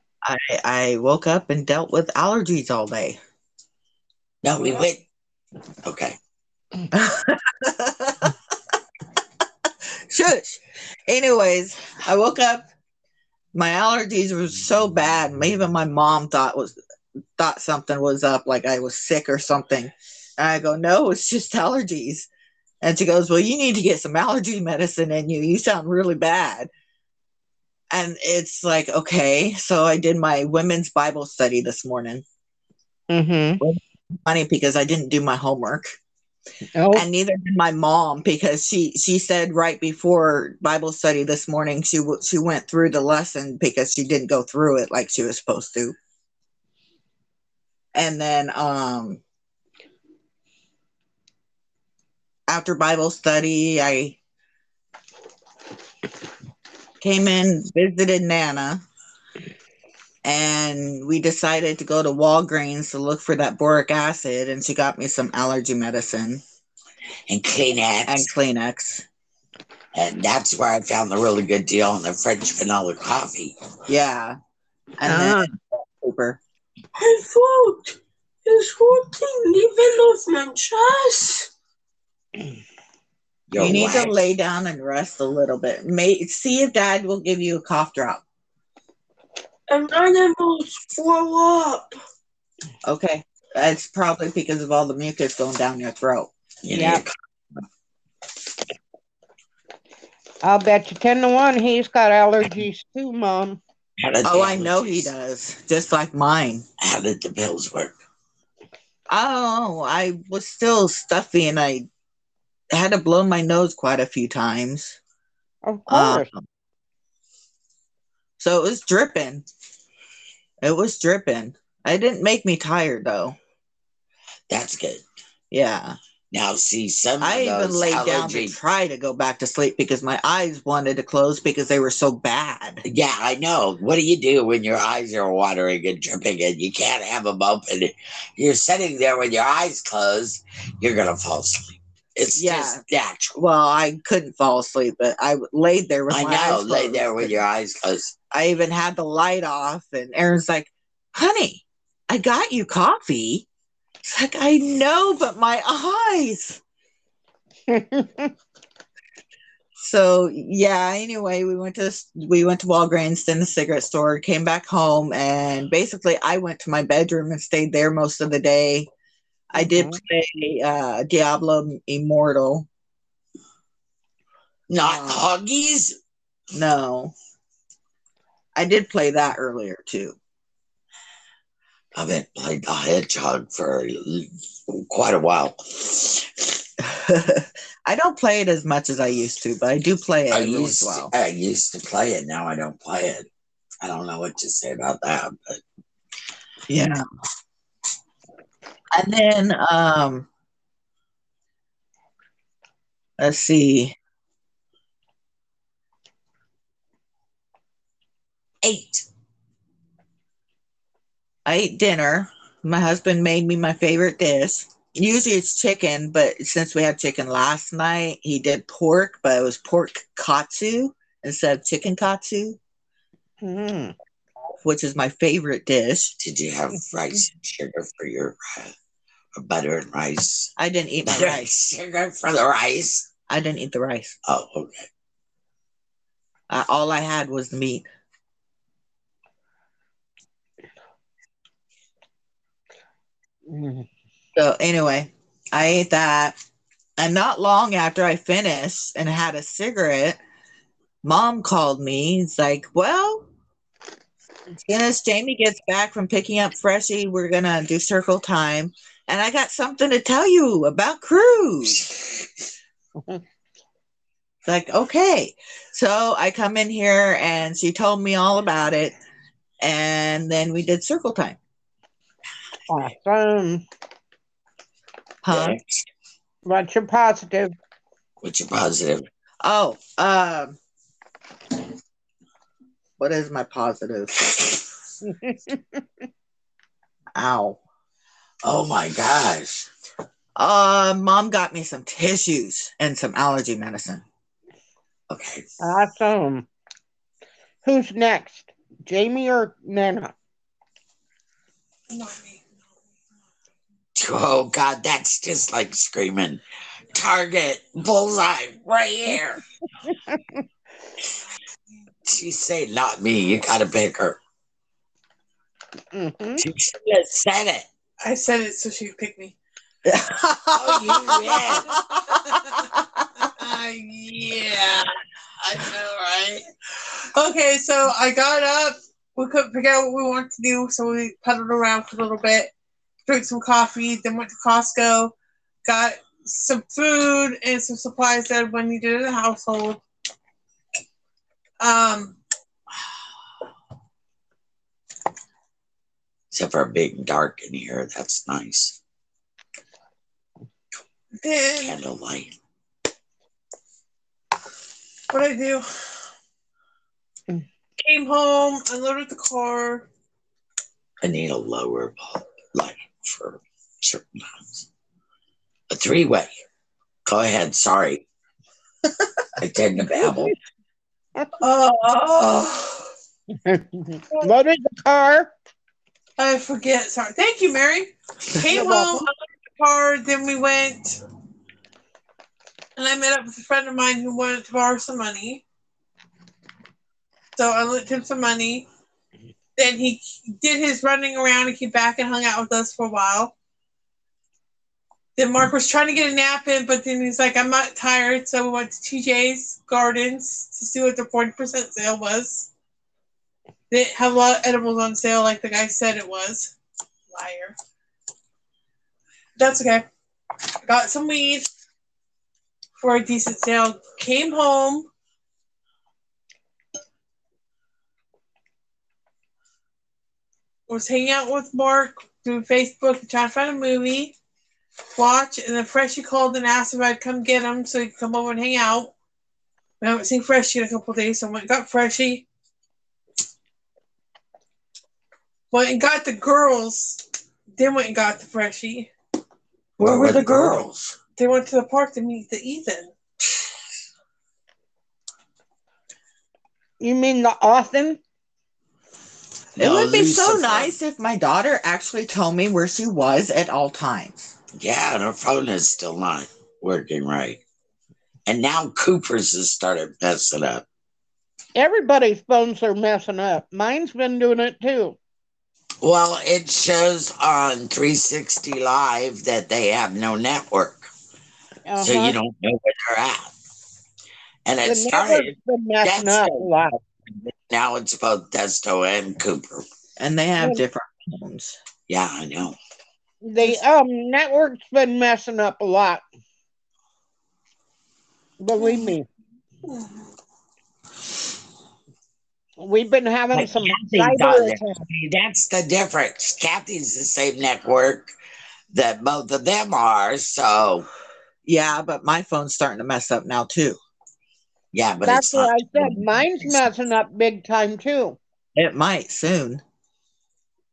I I woke up and dealt with allergies all day. No, we went. Okay. Shush. Anyways, I woke up. My allergies were so bad. and Even my mom thought was thought something was up, like I was sick or something. And I go, no, it's just allergies. And she goes, well, you need to get some allergy medicine in you. You sound really bad. And it's like, okay. So I did my women's Bible study this morning. Mm-hmm. Funny because I didn't do my homework Oh, and neither did my mom because she she said right before Bible study this morning she w- she went through the lesson because she didn't go through it like she was supposed to. and then um after bible study i came in visited nana and we decided to go to walgreens to look for that boric acid and she got me some allergy medicine and Kleenex. and kleenex And that's where I found the really good deal on the French vanilla coffee. yeah and Ah. then paper I thought this whole thing leaving off my chest. You're you need whack. to lay down and rest a little bit. May see if dad will give you a cough drop. I'm not able to throw up. Okay. That's probably because of all the mucus going down your throat. You Yeah. need to- I'll bet you 10 to 1 he's got allergies too, Mom. how did Oh, the I know he allergies- does, just like mine. How did the pills work? Oh, I was still stuffy and I had to blow my nose quite a few times. Of Um, course. so it was dripping. It was dripping. It didn't make me tired though. That's good. Yeah. Now, see, some of I even those laid down to allergy- try to go back to sleep because my eyes wanted to close because they were so bad. Yeah, I know. What do you do when your eyes are watering and dripping and you can't have them open? You're sitting there with your eyes closed, you're going to fall asleep. It's Yeah. just natural. Well, I couldn't fall asleep, but I laid there with I my know. eyes Lay there closed. with your eyes closed. I even had the light off, and Aaron's like, "Honey, I got you coffee." It's like I know, but my eyes. So yeah. Anyway, we went to we went to Walgreens, then the cigarette store, came back home, and basically I went to my bedroom and stayed there most of the day. I did play uh, Diablo Immortal. Not Oh. hoggies? No, I did play that earlier too. I've been playing the hedgehog for quite a while. I don't play it as much as I used to, but I do play it I every once used in a while. to, I used to play it. Now I don't play it. I don't know what to say about that. But Yeah. And then um let's see. eight. I ate dinner. My husband made me my favorite dish. Usually it's chicken, but since we had chicken last night, he did pork, but it was pork katsu instead of chicken katsu, Mm. which is my favorite dish. Did you have rice and sugar for your uh, or butter and rice? I didn't eat my Butter and rice. sugar for the rice. I didn't eat the rice. Oh, okay. Uh, all I had was the meat. Mm. So anyway, I ate that. And not long after I finished and had a cigarette, mom called me. It's like, well, as soon as Jamie gets back from picking up Freshie, we're gonna do circle time. And I got something to tell you about Cruise. Like, okay. So I come in here and she told me all about it. And then we did circle time. Awesome. Huh? But you're positive. What's your positive? Oh, um, what is my positive? Ow. Oh my gosh. Uh, mom got me some tissues and some allergy medicine. Okay. Awesome. Who's next? Jamie or Nana? Oh God, that's just like screaming. Target, bullseye, right here. she say, not me. You gotta pick her. hmm She should have said it. I said it so she would pick me. oh, Uh, yeah, I know, right? Okay, so I got up. We couldn't figure out what we wanted to do, so we pedaled around for a little bit, drank some coffee, then went to Costco, got some food and some supplies that everyone needed in the household. Um, Except for big and dark in here. That's nice. Then Candlelight. what I do? Mm. Came home, unloaded the car. I need a lower bulb light for certain times. A three way. Go ahead. Sorry. I tend to babble. Oh, Loaded the car. I forget. Sorry. Thank you, Mary. Came home, unloaded the car. Then we went, and I met up with a friend of mine who wanted to borrow some money. So I lent him some money. Then he did his running around and came back and hung out with us for a while. Then Mark was trying to get a nap in, but then he's like, I'm not tired. So we went to TJ's Gardens to see what the 40% sale was. They didn't have a lot of edibles on sale, like the guy said it was. Liar. That's okay. Got some weed for a decent sale. Came home. Was hanging out with Mark through Facebook and trying to find a movie, watch, and then Freshie called and asked if I'd come get him so he could come over and hang out. I haven't seen Freshie in a couple days, so I went and got Freshie. Went and got the girls. Then went and got the freshie. Where were the girls? They went to the park to meet the Ethan. You mean the Austin? It No, would be so Lucifer. nice if my daughter actually told me where she was at all times. Yeah, and her phone is still not working right. And now Cooper's has started messing up. Everybody's phones are messing up. Mine's been doing it too. Well, it shows on 360 Live that they have no network. Uh-huh. So you don't know where they're at. And the it started, network's been messing That's up a lot. now it's both Testo and Cooper. And they Yeah. have different homes. Yeah, I know. The um network's been messing up a lot. Believe me, we've been having But some Kathy cyber does it. attacks. See, that's the difference. Kathy's the same network that both of them are. So, Yeah, but my phone's starting to mess up now too. yeah, but That's it's not. what I said. Mine's messing up big time too. It might soon.